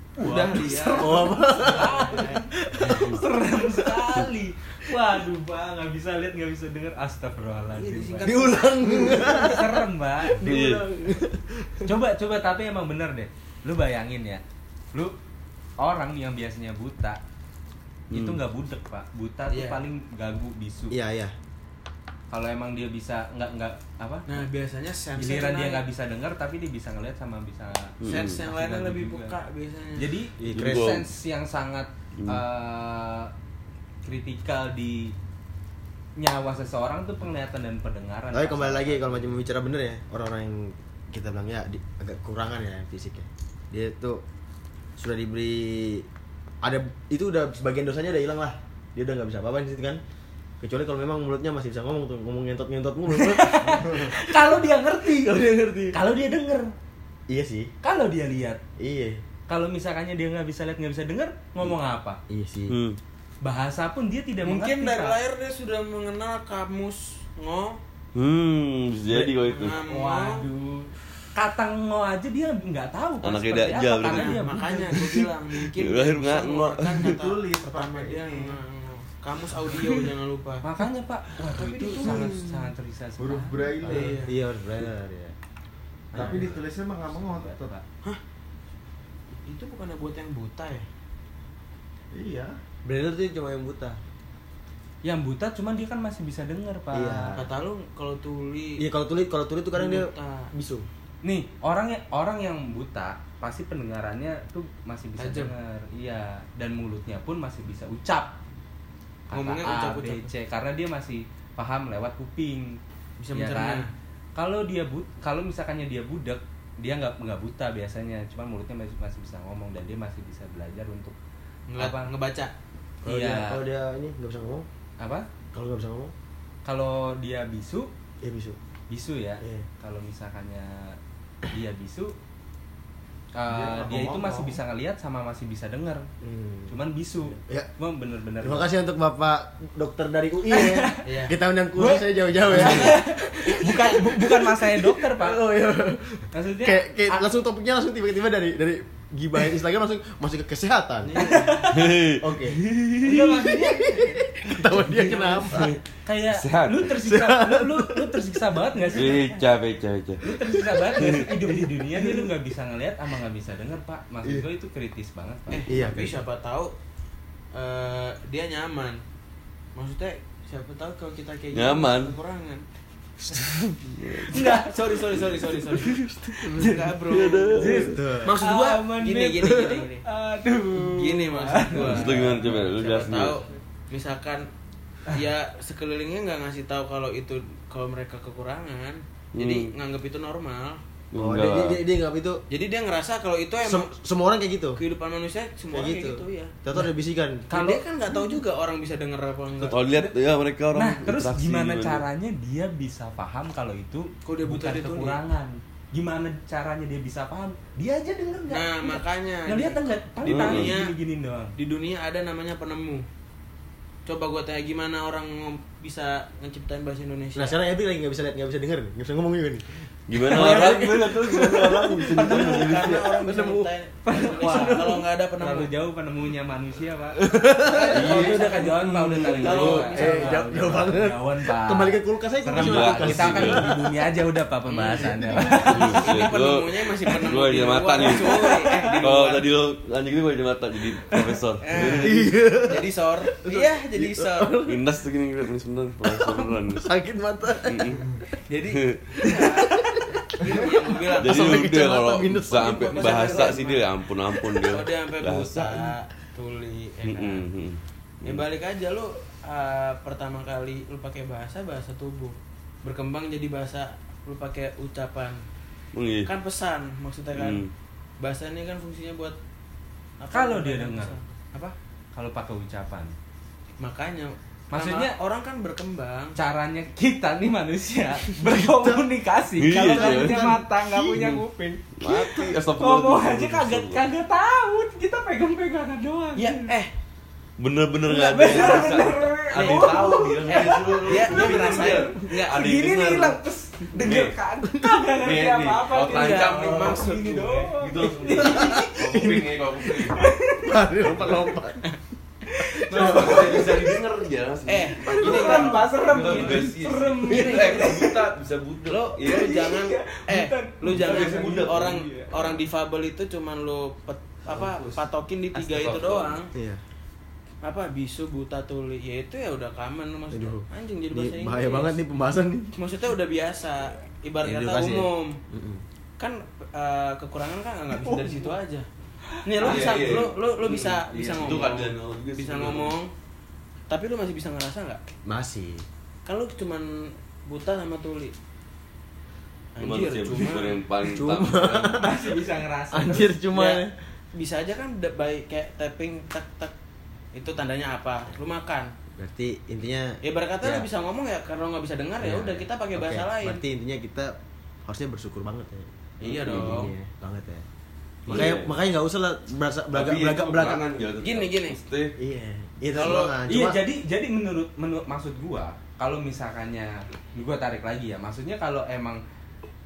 Udah lihat Oh apa? Serem sekali. Waduh, Pak, nggak bisa lihat, nggak bisa dengar. Iya, Astagfirullahaladzim. disingkat. Pak. Diulang. Serem, Pak. Iya. Diulang. Coba coba tapi emang bener deh. Lu bayangin ya. Lu orang yang biasanya buta itu nggak budek, Pak. Buta tuh Iya. paling gagu bisu. Iya, iya. Kalau emang dia bisa nggak nggak apa? Nah biasanya sense Giliran dia nggak Hmm, bisa dengar tapi dia bisa ngelihat sama bisa Sense yang lainnya Gagu lebih juga. buka biasanya Jadi Iya, keren. sense yang sangat eh, kritikal di nyawa seseorang tuh penglihatan dan pendengaran. Tapi kembali lagi kalau macam bicara bener ya orang-orang yang kita bilang ya di- agak kurangan ya fisiknya. Dia tuh sudah diberi ada itu udah sebagian dosanya udah hilang lah. Dia udah nggak bisa apa-apa di situ kan. Kecuali kalau memang mulutnya masih bisa ngomong tuh ngomong ngentot-ngentot mulu. kalau dia ngerti, Kalau dia ngerti. kalau dia denger, Iya sih. kalau dia lihat, Iya. kalau misalkannya dia nggak bisa lihat nggak bisa denger, ngomong apa? Iya sih. Hmm. Bahasa pun dia tidak Mungkin mengerti, dari Pak. lahir dia sudah mengenal kamus Ngo Hmm, bisa jadi kalau itu. Ngamo. Waduh, kata ngo aja dia nggak tahu. Pak, Anaknya seperti dajal apa, berarti. karena dia Nah, makanya gue bilang mungkin Dia lahir bisa nggak mengeluarkan nggak. kata Ditulis pertama pakai dia ini. nggak. kamus audio jangan lupa Makanya Pak, waduh itu sangat sangat risau Huruf braille. Iya. Iya harus belajar ya. Tapi ditulisnya mah nggak mengotot. itu bukannya buat yang buta ya Iya. Braille tuh cuma yang buta. Yang buta cuman dia kan masih bisa dengar Pak. Iya. kata lu kalau tuli Iya kalau tulis kalau tulis tuh kadang dia Buta. bisu. Nih, orang yang orang yang buta pasti pendengarannya tuh masih bisa Tajam. dengar. Iya, dan mulutnya pun masih bisa ucap. Kata Ngomongnya A, ucap, B, ucap. C karena dia masih paham lewat kuping. Bisa Iya mencerna. Kalau dia but kalau misalkannya dia budak, dia nggak nggak buta biasanya, cuman mulutnya masih masih bisa ngomong dan dia masih bisa belajar untuk ngeliat apa? ngebaca Kalau iya. dia kalau dia ini nggak bisa ngomong, apa? kalau nggak bisa ngomong, Kalau dia bisu, ya bisu. bisu ya. Iya. Kalau misalkannya dia bisu uh, dia itu masih bisa ngelihat sama masih bisa dengar Hmm. cuman bisu Ya. cuma bener-bener Terima kasih untuk Bapak dokter dari UI Iya. ya. Kita undang kursus saya jauh-jauh ya. bukan bu- bukan masanya dokter pak Oh, iya. maksudnya Kayak, kayak a- langsung topiknya langsung tiba-tiba dari dari gibahin Instagram langsung masuk ke kesehatan. Iya. Oke. enggak, maksudnya Ketawa dia Iya. kenapa? kayak Sehat. Iya. lu tersiksa lu, lu lu tersiksa banget gak sih Beca, beca, beca. lu tersiksa banget gak sih hidup di dunia nih lu nggak bisa ngelihat sama nggak bisa denger pak maksud gue itu kritis banget pak Eh, Iya, tapi kan. siapa tahu eh, dia nyaman. Maksudnya siapa tahu kalau kita kayak gini, Nyaman. kekurangan. Enggak, sorry sorry sorry sorry sorry. Enggak, Bro. Iya, Maksud gua Aman, gini Beb. gini gini. gini. aduh Gini maksud gua. Terus lu gimana coba? Lu Siapa jelasin tahu dulu. misalkan ya sekelilingnya nggak ngasih tahu kalau itu kalau mereka kekurangan. Jadi Hmm. nganggap itu normal. Oh, Enggak dia, dia, lah. dia, dia nggak itu Jadi dia ngerasa kalau itu Iya, emang Sem- semua orang kayak gitu. kehidupan manusia Kayak semua orang gitu. kayak gitu ya. Tahu ada bisikan. Kalau dia kan nggak tahu juga orang bisa denger apa enggak. Kalau lihat ya mereka orang nah terus interaksi gimana gitu. caranya dia bisa paham kalau itu Kok dia buta bukan dia tuli? kekurangan gimana caranya dia bisa paham dia aja denger nggak Nah, Nggak. makanya. ngeliat enggak paling Hmm. tangan Iya. gini gini doang Di dunia ada namanya penemu. Coba gue tanya gimana orang ngom- bisa ngeciptain bahasa Indonesia. Nah, sekarang Ebi lagi nggak bisa lihat, nggak bisa denger, nih, nggak bisa ngomong juga nih. Gimana orang? Gimana tuh gimana orang bisa Penemu, ditanya karena orang bisa ngeciptain bahasa Indonesia. Kalau nggak ada penemu. terlalu jauh penemunya manusia pak kalau itu udah kejauhan pak udah tadi Kalau dulu, Pak. bisa- Eh, jauh, Udah, jauh Pak. banget. Kejauhan, pak Kembali ke kulkas aja, Serem, kulkas Pak. cuma kulkas. kita akan di dunia aja udah pak pembahasannya Pak. Iya, Ini penemunya masih penemu. Gue di aja luar, mata nih. cuy. Eh, di Kalau luar. tadi lo lanjut gitu gue aja mata jadi profesor. jadi sor. Iya, jadi sor. Indas tuh gini ngeliat ini sebenarnya profesor beneran. Sakit mata. Mm-mm. Jadi Gini Gitu yang gue bilang. Jadi Sampai udah kecamatan kalau minus. nggak sampai bahasa sih dia ampun ampun dia. Kalau dia sampai Bahasa. buta, tuli, ya kan? Mm-mm, mm-mm. Ya Hmm. balik aja lu uh, pertama kali lu pakai bahasa bahasa tubuh. Berkembang jadi bahasa lu pakai ucapan. Oh, iya. Kan pesan maksudnya kan. Hmm. Bahasa ini kan fungsinya buat apa? Kalau dia Bukan dengar. pesan. Apa? kalau pakai ucapan Makanya Maksudnya- lama- orang kan berkembang. caranya kita nih manusia berkomunikasi Iya. kalau nggak punya mata nggak punya kuping Mati astagfirullah. ngomong aja kagak kan? kagak tahu kita pegang pegangan doang Ya eh Bener-bener nggak ada. yang bisa. Oh, Ada yang tahu dia nggak disuruh. dia dia ngerasain enggak Ada yang gini nih dengar. hilang terus denger Nih. kan kagak ngerti Nih, nih, apa apa kalau tancap nih, maksud Iya. maksud gini gue. doang Gitu langsung. Kalau kuping nih, kalau kuping. Mari lompat-lompat. Bisa- Bisa didengar dia langsung. eh gini serem kan pak serem Gitu, gitu guys. serem Gitu, eh, bisa buta, bisa buta. lu Iya. lu jangan eh lu Bukan jangan biasa budak. orang Iya. orang difabel itu cuman lu pet- apa patokin di tiga itu doang Astagfirullah. Iya. apa bisu buta tuli ya itu ya udah common lu maksudnya Aduh. anjing jadi bahasa Ini Inggris bahaya banget nih pembahasan nih. maksudnya udah biasa ibarat kata Edukasi ya? umum Mm-mm. kan eh, kekurangan kan nggak bisa dari situ aja nih lo Iya, bisa iya. lo lo lo bisa Iya, bisa itu ngomong kan dan lo juga bisa sebenarnya. ngomong tapi lo masih bisa ngerasa nggak Masih. kalau cuman buta sama tuli Manusia anjir bersyukur cuma yang paling kan. Cuma. utama. masih bisa ngerasa Anjir cuma Ya, bisa aja kan udah baik kayak tapping tek tek itu tandanya apa lu makan berarti intinya ya berkata Ya. lu bisa ngomong ya karena lu nggak bisa dengar ya udah kita pakai Oke, bahasa lain Berarti intinya kita harusnya bersyukur banget ya. Iya, iya dong banget ya. Makanya Iya. makanya nggak usah lah berasa belaga Tapi ya, belaga itu belaga. belakangan, gitu. ya, tetap. Gini, gini. Maksudnya, Iya. Iya Kalau- terus iya jadi jadi menurut menurut maksud gua kalau misalkannya gua tarik lagi ya maksudnya kalau emang